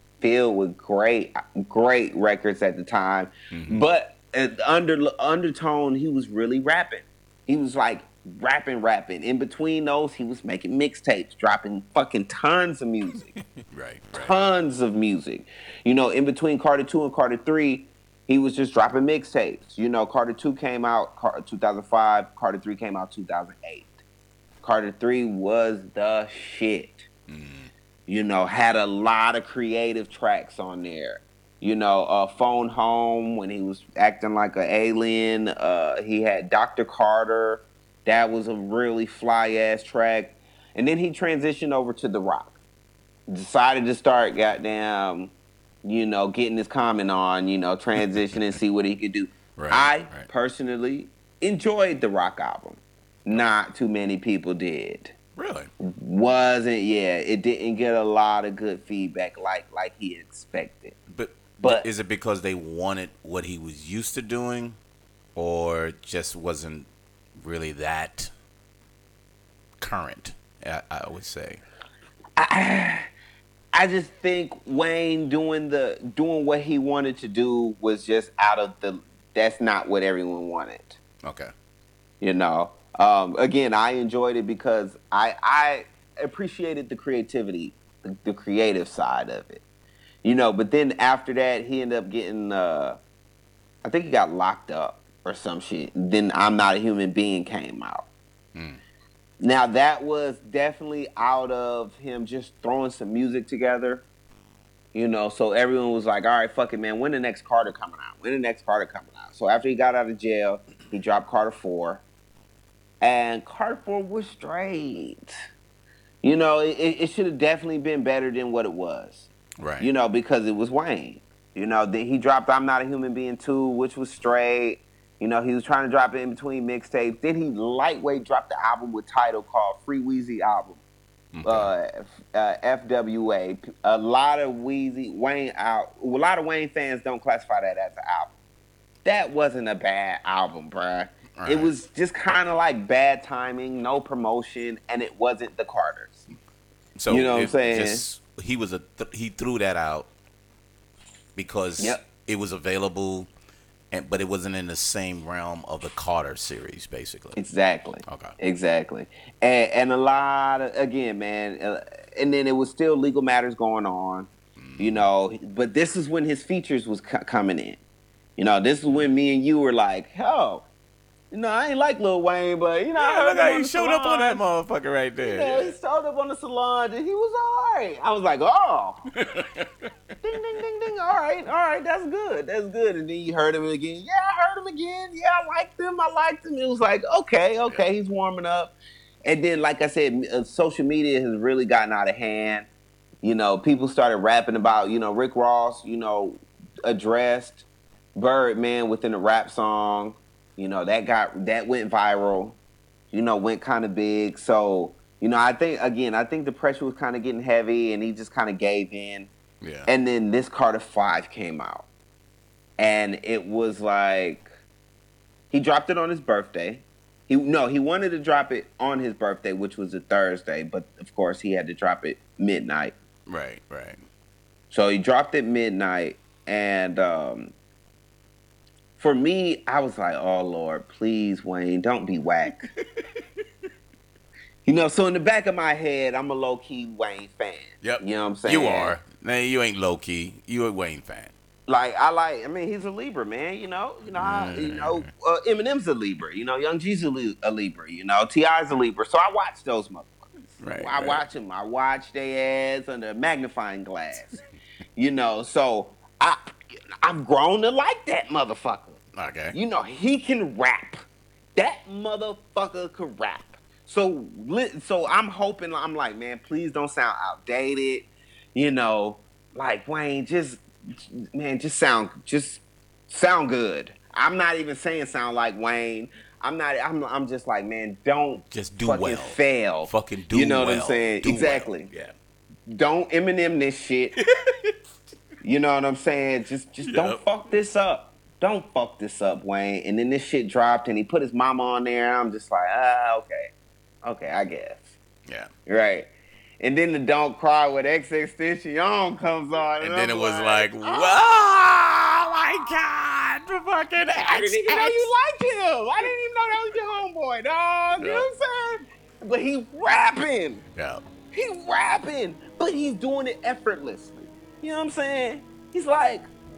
filled with great, great records at the time. Mm-hmm. But at under undertone, he was really rapping. He was like rapping, rapping. In between those, he was making mixtapes, dropping fucking tons of music Right. Right. tons of music. You know, in between Carter 2 and Carter 3, he was just dropping mixtapes. You know, Carter 2 came out Car- 2005, Carter 3 came out 2008. Carter 3 was the shit. You know, had a lot of creative tracks on there. You know, uh, Phone Home when he was acting like an alien. Uh, he had Dr. Carter. That was a really fly ass track. And then he transitioned over to The Rock decided to start goddamn, you know, getting his comment on, you know, transition and see what he could do. Right, I right. personally enjoyed the rock album. Not too many people did. Really? Wasn't yeah, it didn't get a lot of good feedback like like he expected. But But- is it because they wanted what he was used to doing, or just wasn't really that current. I, I would say. I, I just think Wayne doing the doing what he wanted to do was just out of the. That's not what everyone wanted. Okay. You know. Um, again, I enjoyed it because I I appreciated the creativity, the, the creative side of it. You know, but then after that, he ended up getting. Uh, I think he got locked up or some shit. Then I'm not a human being came out. Mm. Now that was definitely out of him just throwing some music together. You know, so everyone was like, "All right, fuck it, man. When the next Carter coming out? When the next Carter coming out?" So after he got out of jail, he dropped Carter Four, and Carter Four was straight. You know, it, it should have definitely been better than what it was. Right. You know, because it was Wayne. You know, then he dropped "I'm Not a Human Being" too, which was straight. You know, he was trying to drop it in between mixtapes. Then he lightweight dropped the album with title called Free Weezy Album. Okay. Uh, uh, FWA. A lot of Weezy Wayne out. A lot of Wayne fans don't classify that as an album. That wasn't a bad album, bruh. Right. It was just kind of like bad timing, no promotion, and it wasn't the Carters. So you know what I'm saying? Just, he was a th- he threw that out because yep. it was available and but it wasn't in the same realm of the Carter series, basically. Exactly. Okay. Exactly. And, and a lot of again, man, uh, and then it was still legal matters going on, mm. you know. But this is when his features was c- coming in. You know, this is when me and you were like, "Oh, you know, I ain't like Lil Wayne, but you know, yeah, look how he showed salon. up on that motherfucker right there. You know, he showed up on the salon and he was all right. I was like, oh, ding, ding, ding, ding. All right, all right, that's good, that's good. And then you heard him again. Yeah, I heard him again. Yeah, I liked him. I liked him. It was like, okay, okay, he's warming up. And then, like I said, uh, social media has really gotten out of hand. You know, people started rapping about, you know, Rick Ross, you know, addressed Birdman within a rap song you know, that got that went viral. You know, went kind of big. So, you know, I think again, I think the pressure was kind of getting heavy, and he just kind of gave in. Yeah. And then this Carter Five came out, and it was like he dropped it on his birthday. He no, he wanted to drop it on his birthday, which was a Thursday, but of course he had to drop it midnight. Right, right. So he dropped it midnight, and um, for me, I was like, oh Lord, please, Wayne, don't be whack. you know, so in the back of my head, I'm a low key Wayne fan. Yep. You know what I'm saying? You are. Man, you ain't low key. You a Wayne fan. Like I like, I mean, he's a Libra, man. You know, you know, I, you know, uh, Eminem's a Libra. You know, Young G's a, Libra. You know, T.I.'s a Libra. So I watch those motherfuckers. Right. I right. watch them. I watch their ads under a magnifying glass. you know, so I I've grown to like that motherfucker. Okay. You know, he can rap. That motherfucker can rap. So, so I'm hoping. I'm like, man, please don't sound outdated. You know, like Wayne, just man, just sound, just sound good. I'm not even saying sound like Wayne. I'm not. I'm. I'm just like, man, don't just do fucking well. Fail. Fucking do. You know well. what I'm saying? Do exactly. Well. Yeah. Don't Eminem this shit. you know what I'm saying? Just, just yep. don't fuck this up don't fuck this up, Wayne. And then this shit dropped and he put his mama on there. I'm just like, ah, okay. Okay, I guess. Yeah. Right. And then the Don't Cry with XXXTentacion comes on. And, and then I'm it was like, like oh my God, the fucking I didn't even know you liked him. I didn't even know that was your homeboy, dog. You know what I'm saying? But he rapping. Yeah. He rapping, but he's doing it effortlessly. You know what I'm saying? He's like,